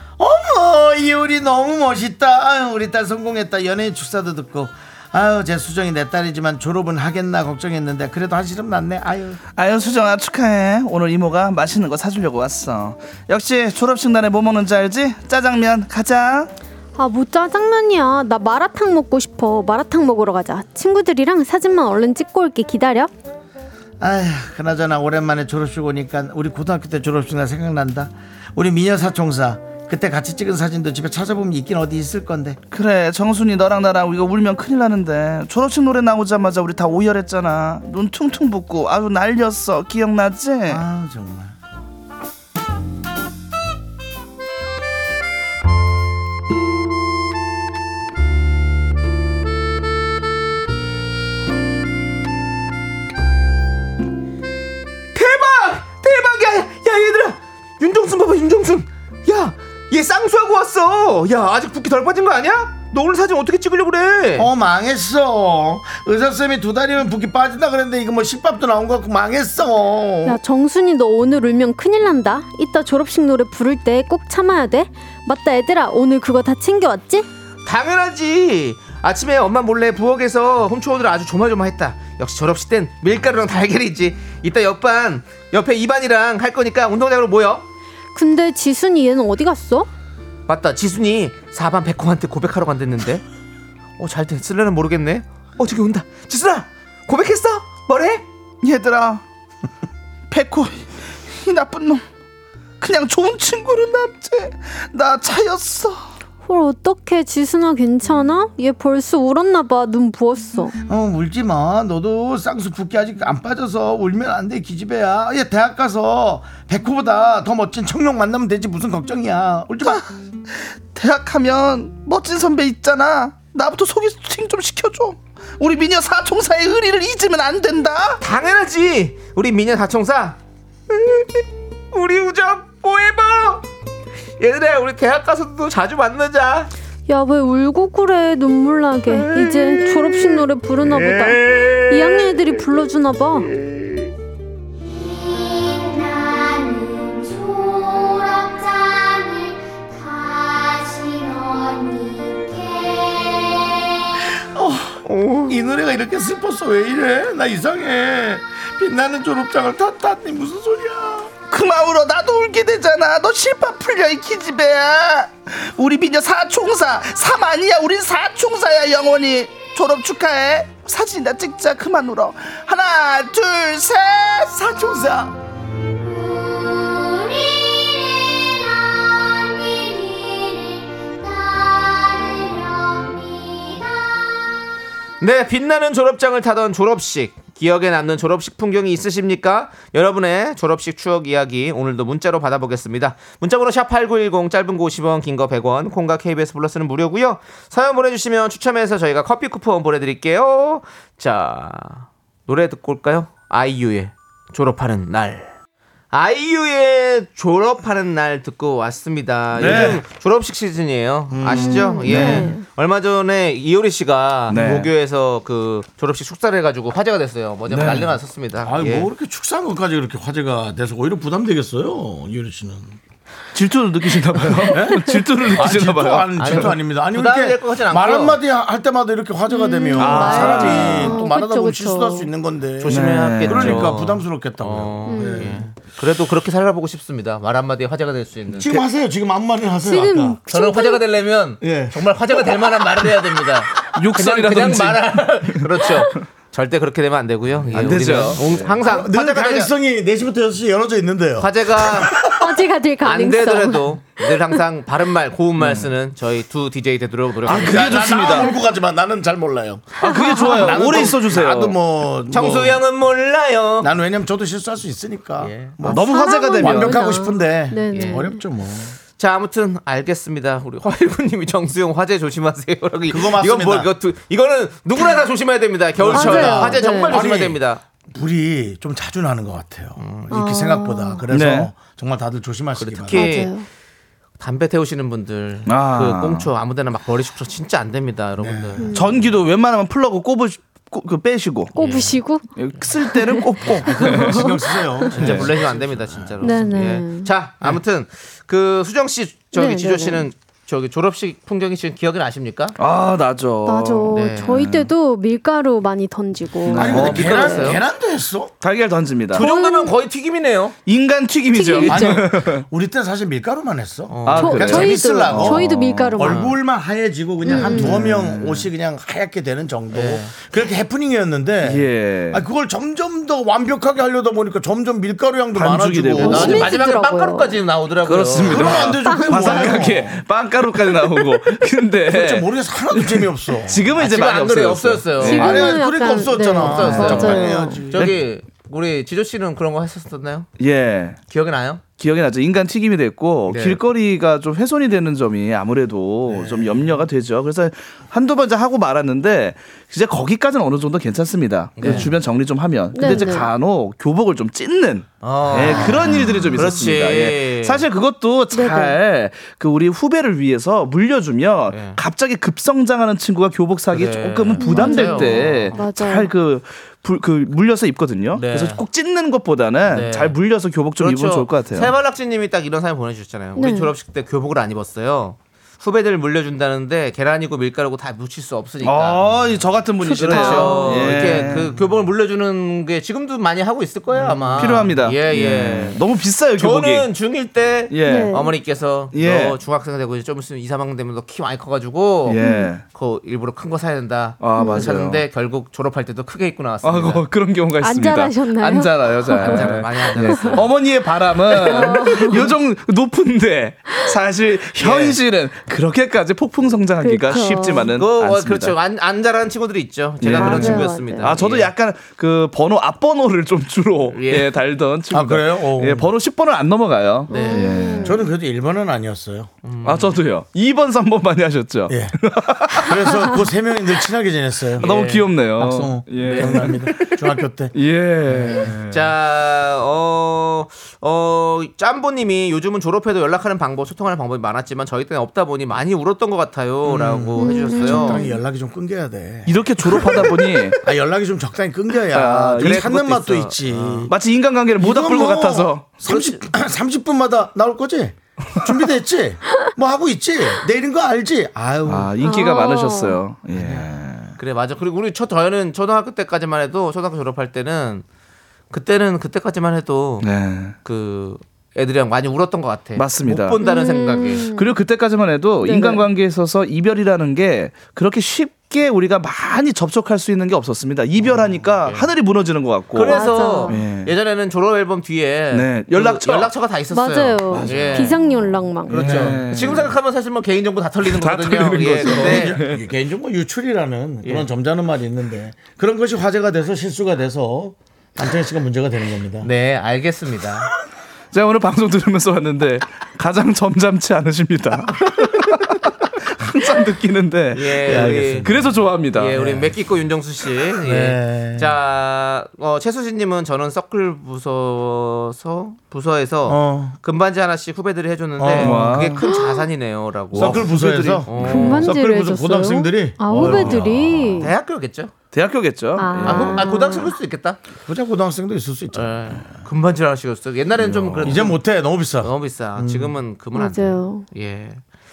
어머 이효리 너무 멋있다. 아유, 우리 딸 성공했다. 연예인 축사도 듣고. 아유 제 수정이 내 딸이지만 졸업은 하겠나 걱정했는데 그래도 한시름 났네. 아유. 아유 수정아 축하해. 오늘 이모가 맛있는 거 사주려고 왔어. 역시 졸업식 날에 뭐 먹는지 알지? 짜장면 가자. 아 뭐 짜장면이야. 나 마라탕 먹고 싶어. 마라탕 먹으러 가자. 친구들이랑 사진만 얼른 찍고 올게. 기다려. 아휴 그나저나 오랜만에 졸업식 오니까 우리 고등학교 때 졸업식 날 생각난다. 우리 미녀 사총사 그때 같이 찍은 사진도 집에 찾아보면 있긴 어디 있을 건데. 그래 정순이 너랑 나랑 이거 울면 큰일 나는데 졸업식 노래 나오자마자 우리 다 오열했잖아. 눈 퉁퉁 붓고 아주 날렸어. 기억나지? 네. 아 정말. 대박! 대박이야! 야 얘들아! 윤정순 봐봐 윤정순! 야! 얘 쌍수하고 왔어! 야 아직 붓기 덜 빠진 거 아니야? 너 오늘 사진 어떻게 찍으려고 그래? 어 망했어. 의사 쌤이 두 달이면 붓기 빠진다 그랬는데 이거 뭐 실밥도 나온 거 같고 망했어. 야 정순이 너 오늘 울면 큰일 난다. 이따 졸업식 노래 부를 때 꼭 참아야 돼. 맞다 얘들아 오늘 그거 다 챙겨왔지? 당연하지! 아침에 엄마 몰래 부엌에서 훔쳐오느라 아주 조마조마했다 역시 졸업식 땐 밀가루랑 달걀이지 이따 옆반 옆에 이반이랑 할 거니까 운동장으로 모여 근데 지순이 얘는 어디 갔어? 맞다 지순이 4반 백호한테 고백하러 간댔는데 어잘 됐을래는 모르겠네 어 저기 온다 지순아 고백했어? 뭐래? 얘들아 백호 이 나쁜 놈 그냥 좋은 친구를 납제. 나 차였어. 헐 어떡해 지순아 괜찮아? 얘 벌써 울었나 봐눈 부었어 어 울지 마. 너도 쌍수 붓기 아직 안 빠져서 울면 안 돼 기집애야. 얘 대학 가서 백호보다 더 멋진 청룡 만나면 되지 무슨 걱정이야. 울지 마. 대학 하면 멋진 선배 있잖아. 나부터 소개팅 좀 시켜줘. 우리 미녀 사총사의 의리를 잊으면 안 된다. 당연하지. 우리 미녀 사총사. 우리 우정 포에버. 얘들아 우리 대학 가서도 자주 만나자. 야 왜 울고 그래 눈물 나게 이제 졸업식 노래 부르나 보다 2학년 애들이 불러주나 봐 빛나는 초록장을 다시 언니께 어, 이 노래가 이렇게 슬펐어 왜 이래? 나 이상해. 빛나는 졸업장을 아, 네, 탔다니 무슨 소리야? 그만 울어. 나도 울게 되잖아. 너 실밥 풀려 이 기집애야. 우리 미녀 사총사 삼 아니야. 우린 사총사야 영원히. 졸업 축하해. 사진이나 찍자. 그만 울어. 하나 둘 셋. 사총사. 우리는 언니를 따르렵니다 네, 빛나는 졸업장을 타던 졸업식. 기억에 남는 졸업식 풍경이 있으십니까? 여러분의 졸업식 추억 이야기 오늘도 문자로 받아보겠습니다. 문자번호 샵8910 짧은 거 50원, 긴 거 100원, 콩과 KBS 플러스는 무료고요. 사연 보내주시면 추첨해서 저희가 커피 쿠폰 보내드릴게요. 자, 노래 듣고 올까요? 아이유의 졸업하는 날. 아이유의 졸업하는 날 듣고 왔습니다. 네. 음. 요즘 졸업식 시즌이에요. 아시죠? 예. 얼마 전에 이효리 씨가 네. 모교에서 그 졸업식 축사를 해가지고 화제가 됐어요. 먼저 네. 난리가 났었습니다. 아유 예. 뭐 이렇게 축사한 것까지 그렇게 화제가 돼서 오히려 부담되겠어요 이효리 씨는. 질투를 느끼시나봐요. 아, 질투를 질투 느끼시나봐요. 아니, 질투 아니, 아닙니다. 아니 부담이 이렇게 될것 같진 않고요. 말 한마디 할 때마다 이렇게 화제가 되면 아, 사람이 아, 또 말하다 그쵸, 보면 그쵸. 실수도 할 수 있는 건데. 조심해야겠죠. 그러니까 네. 부담스럽겠다고요. 어, 예. 그래도 그렇게 살아보고 싶습니다. 말 한마디에 화제가 될 수 있는. 지금 하세요. 그 지금 아무 말이나 하세요. 지금 아까. 저는 화제가 되려면 예. 정말 화제가 될 만한 말을 해야 됩니다. 그냥, 욕설이라든지. 그냥 말할. 그렇죠. 절대 그렇게 되면 안 되고요. 예, 안 되죠. 우리는 항상 늘 화제가 되려- 가능성이 4시부터 6시 열어져 있는데요. 화제가 화제가 될 아. 안 가능성 되더라도 늘 항상 바른 말, 고운 말 쓰는 저희 두 DJ 되도록 노력합니다. 나- 나, 나 울고 가지만 나는 잘 몰라요. 아, 그게 좋아요. 나는 오래 또- 있어주세요. 나도 뭐그 정수영은 몰라요. 난 왜냐면 저도 실수할 수 있으니까. 예. 뭐 너무 화제가 사람은 되면 완벽하고 어렵다. 싶은데 네네. 예. 어렵죠 뭐. 자, 아무튼 알겠습니다. 우리 화일구님이 정수영 화재 조심하세요. 그거 맞습니다. 이건 뭐 이거 두, 이거는 누구나 다 조심해야 됩니다. 겨울철 맞아요. 화재 정말 네. 조심해야 아니, 됩니다. 불이 좀 자주 나는 것 같아요. 이렇게 생각보다 그래서 네. 정말 다들 조심하시기 바랍니다. 특히 맞아요. 담배 태우시는 분들 아. 그 꽁초 아무데나 네. 막 버리십시오. 진짜 안 됩니다, 여러분들. 전기도 웬만하면 플러그 꼽으 꼽- 그 빼시고 꼽으시고 예. 쓸 때는 꼽고 신경 쓰세요. 진짜 물리면 안 됩니다, 진짜로. 네네. 예. 자, 아무튼 그 수정 씨, 저기 네, 지조 네네. 씨는 저기 졸업식 풍경이 지금 기억이 나십니까? 아 나죠 맞아 네. 음. 저희 때도 밀가루 많이 던지고 아니 근데 계란, 어, 미끄러웠어요. 계란도 했어? 달걀 던집니다 그 정도면 거의 튀김이네요. 인간 튀김이죠 튀김. 아니 진짜. 우리 때 사실 밀가루만 했어. 아, 저, 그래요? 저희도 재밌으려고. 저희도 밀가루 많이 얼굴만 하얘지고 그냥 한 두어 명 옷이 그냥 하얗게 되는 정도. 그렇게 해프닝이었는데. 예. 아, 그걸 점점 더 완벽하게 하려다 보니까 점점 밀가루 양도 반죽이 많아지고. 되고. 나중에 심해지더라고요. 마지막에 빵가루까지 나오더라고요. 아, 그렇습니다 아, 그러면 안 되죠. 그게 뭐예요? 바삭하게 빵가루까지 나오고 진짜 근데 모르겠어. 하나도 재미없어. 네. 지금은 아, 이제 지금 많이 안 그래요. 없어졌어요 없어졌어요. 지금은 아니, 아니, 그러니까 약간, 없어졌잖아. 네, 없어졌어요. 적당해야지. 저기 우리 지조 씨는 그런 거 했었었나요? 예 기억이 나요? 기억이 나죠 인간 튀김이 됐고 네. 길거리가 좀 훼손이 되는 점이 아무래도 좀 염려가 되죠 그래서 한두 번 이제 하고 말았는데 이제 거기까지는 어느 정도 괜찮습니다 네. 그래서 주변 정리 좀 하면 근데 네, 이제 네. 간혹 교복을 좀 찢는 아. 예, 그런 일들이 좀 그렇지. 있었습니다. 예. 사실 그것도 네, 잘 그 우리 후배를 위해서 물려주면 예. 갑자기 급성장하는 친구가 교복 사기 에 그래. 조금은 부담될 네. 맞아요. 맞아요. 때 잘 그 그 물려서 입거든요. 네. 그래서 꼭 찢는 것보다는 네. 그렇죠. 잘 물려서 교복 좀 입으면 좋을 것 같아요. 세발락지님이 딱 이런 사연 보내주셨잖아요. 우리 네. 졸업식 때 교복을 안 입었어요. 후배들 물려준다는데 계란이고 밀가루고 다 묻힐 수 없으니까. 어, 이저 같은 분이시죠. 그렇죠. 예. 이렇게 그 교복을 물려주는 게 지금도 많이 하고 있을 거예요 아마. 필요합니다. 예 예. 너무 비싸요, 교복이. 저는 중1 때 예. 네. 어머니께서 예. 너 중학생 되고 이제 좀 있으면 2, 3학년 되면 너 키 많이 커가지고 예. 그 일부러 큰 거 사야 된다. 아, 맞아요. 그랬는데 결국 졸업할 때도 크게 입고 아, 나왔습니다. 그, 그런 경우가 안 있습니다. 자라셨나요? 안 자라요, 잘. 안 자라요, 네. 많이 안 예. 자랐어요. 어머니의 바람은 요정 높은데 사실 예. 현실은 그렇게까지 폭풍 성장하기가 그렇죠. 쉽지만은 그거 어, 않습니다. 그렇죠. 안, 안 자라는 친구들이 있죠. 제가 예. 그런 맞아요, 친구였습니다. 아, 저도 예. 약간 그 번호 앞 번호를 좀 주로 예. 예, 달던 친구. 아, 그래요? 오. 예, 번호 10번을 안 넘어가요. 네. 예. 저는 그래도 1번은 아니었어요. 아, 저도요. 2번, 3번 많이 하셨죠. 예. 그래서 그 세 명이 늘 친하게 지냈어요. 아, 너무 귀엽네요. 박성호. 예. 기억납니다. 중학교 때. 예. 자, 어, 어, 짬보님이 요즘은 졸업해도 연락하는 방법, 소통하는 방법이 많았지만 저희 때는 없다 보니 많이 울었던 것 같아요. 라고 적당히 해주셨어요. 연락이 좀 끊겨야 돼. 이렇게 졸업하다 보니 아 연락이 좀 적당히 끊겨야 아, 이 그래, 찾는 그것도 맛도 있어. 있지. 아. 마치 인간관계를 못 이건 아플 것 뭐 같아서 30 30분마다 나올 거지. 준비됐지? 뭐 하고 있지? 내일인 거 알지? 아유. 아 인기가 아. 많으셨어요. 예. 그래, 맞아. 그리고 우리 저, 저는 초등학교 때까지만 해도, 초등학교 졸업할 때는, 그때는 그때까지만 해도, 네. 그, 애들이랑 많이 울었던 것 같아. 맞습니다. 못 본다는 생각에. 그리고 그때까지만 해도 인간관계에 있어서 이별이라는 게 그렇게 쉽게 우리가 많이 접촉할 수 있는 게 없었습니다. 음, 이별하니까 네. 하늘이 무너지는 것 같고. 그래서 맞아. 예전에는 졸업 앨범 뒤에 네, 그 연락처. 연락처가 다 있었어요. 맞아요. 예. 비상 연락망. 그렇죠. 네. 지금 생각하면 사실 뭐 개인정보 다 털리는 다 거거든요. 털리는 예, 거죠. 근데 이 개인정보 뭐 유출이라는 그런 점잖은 말이 있는데 그런 것이 화제가 돼서 실수가 돼서 안창희 씨가 문제가 되는 겁니다. 네, 알겠습니다. 제가 오늘 방송 들으면서 왔는데 가장 점잖지 않으십니다. 항상 느끼는데. 예, 알겠습니다. 그래서 좋아합니다. 네. 예, 우리 맥기꼬 윤정수 씨. 예. 네. 자, 어, 최수진님은 저는 서클 부서서 부서에서 어. 금반지 하나씩 후배들이 해줬는데 어. 와. 그게 큰 자산이네요라고. 서클 부서에서 어, 금반지를 서클 해줬어요. 부서 고등학생들이 아 후배들이 대학교겠죠? 대학교겠죠. 예. 아. 아, 후- 아, 고등학생일 수도 있겠다. 부자 고등학생도 있을 수 있죠. 예. 금반지 하나씩 줬어요. 옛날에는 좀 그런 어. 이제 뭐. 못해 너무 비싸. 너무 비싸. 지금은 금은 음, 안 돼. 맞아요. 예.